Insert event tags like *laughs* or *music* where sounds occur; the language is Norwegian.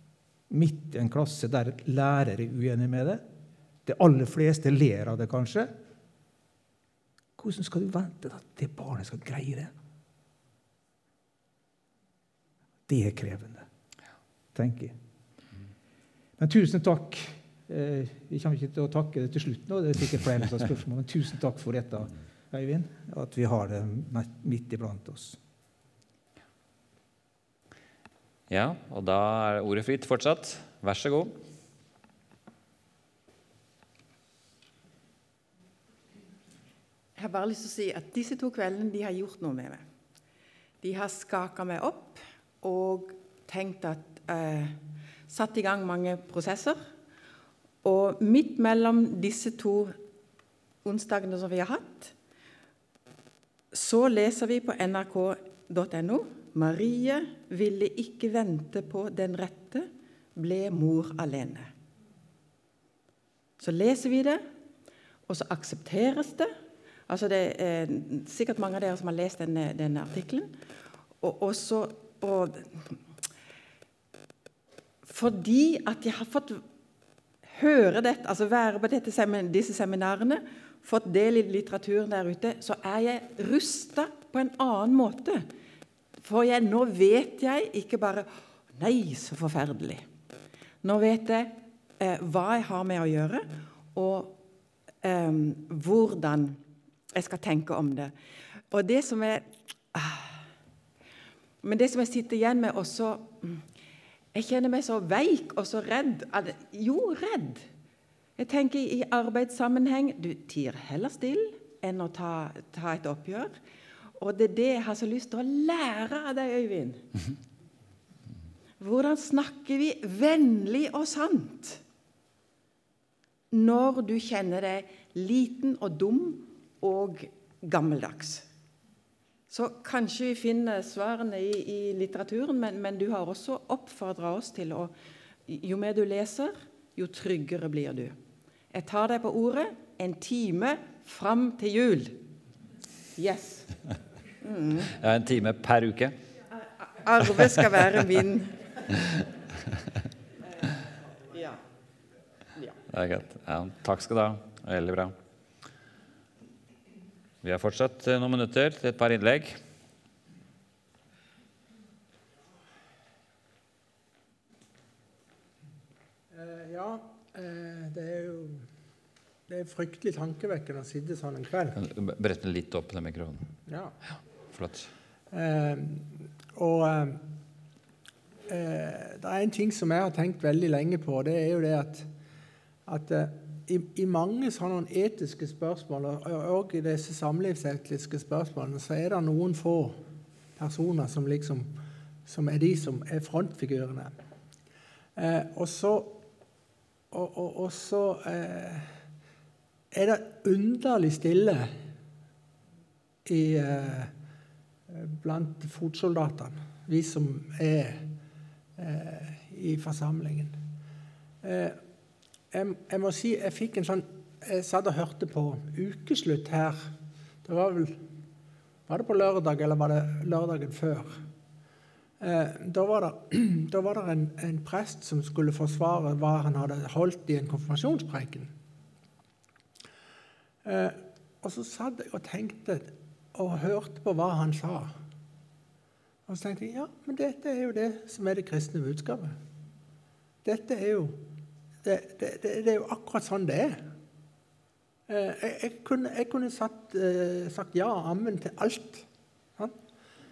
midt i en klasse der lærere er uenige med det. De aller fleste ler av det, kanskje. Hvordan skal du vente at det barnet skal greie det? Det er krevende, tenker jeg. Men tusen takk. Eh, vi kommer ikke til å takke det til slutt, nå, det er sikkert flere som spørsmål, men tusen takk for dette, Øyvind, at vi har det midt iblant oss. Ja, og da er ordet fritt fortsatt. Vær så god. Jeg har bare lyst til å si at disse to kveldene de har gjort noe med meg. De har skaka meg opp og tenkt at eh, satt i gang mange prosesser. Og midt mellom disse to onsdagene som vi har hatt, så leser vi på nrk.no Marie ville ikke vente på den rette, ble mor alene. Så leser vi det, og så aksepteres det. Altså Det er sikkert mange av dere som har lest denne, denne artikkelen. Og, og, så, og fordi at jeg har fått høre dette, altså være på dette, disse seminarene, fått del i litteraturen der ute, så er jeg rusta på en annen måte. For jeg, nå vet jeg ikke bare Nei, så forferdelig. Nå vet jeg eh, hva jeg har med å gjøre, og eh, hvordan jeg skal tenke om det. Og det som er ah, Men det som jeg sitter igjen med også Jeg kjenner meg så veik og så redd. Jo, redd. Jeg tenker I arbeidssammenheng du tier heller stille enn å ta, ta, et oppgjør. Og det er det jeg har så lyst til å lære av deg, Øyvind. Hvordan snakker vi vennlig og sant når du kjenner deg liten og dum og gammeldags? Så kanskje vi finner svarene i, i litteraturen, men, men, du har også oppfordra oss til å Jo mer du leser, jo tryggere blir du. Jeg tar deg på ordet en time fram til jul. Yes. Mm. Ja, en time per uke. Arve skal være min. *laughs* Ja. ja. Det er greit. Ja, takk skal du ha. Veldig bra. Vi har fortsatt eh, noen minutter til et par innlegg. Uh, ja, uh, det er jo det er fryktelig tankevekkende å sitte sånn en kveld. Brette litt opp, den mikrofonen. Ja. ja flott. Eh, og det er en ting som jeg har tenkt veldig lenge på. Det er jo det at, at i, i, mange sånne etiske spørsmål, og i disse samlivsetiske spørsmålene, så er det noen få personer som liksom som er de som er frontfigurene. Eh, og så, og, og, og så eh, er det underlig stille i, eh, blant fotsoldatene, vi som er eh, i forsamlingen. Eh, jeg, jeg, må si jeg fikk en sånn Jeg satt og hørte på ukeslutt her. Det var vel Var det på lørdag, eller var det lørdagen før? Eh, da var det, *clears throat* en, en, prest som skulle forsvare hva han hadde holdt i en konfirmasjonspreken. Eh, og så satt jeg og tenkte og hørte på hva han sa. Og så tenkte jeg ja, men dette er jo det som er det kristne budskapet. Dette er jo det, det, det, er jo akkurat sånn det er. Eh, jeg, jeg, kunne, jeg kunne satt, uh, sagt ja og ammen til alt.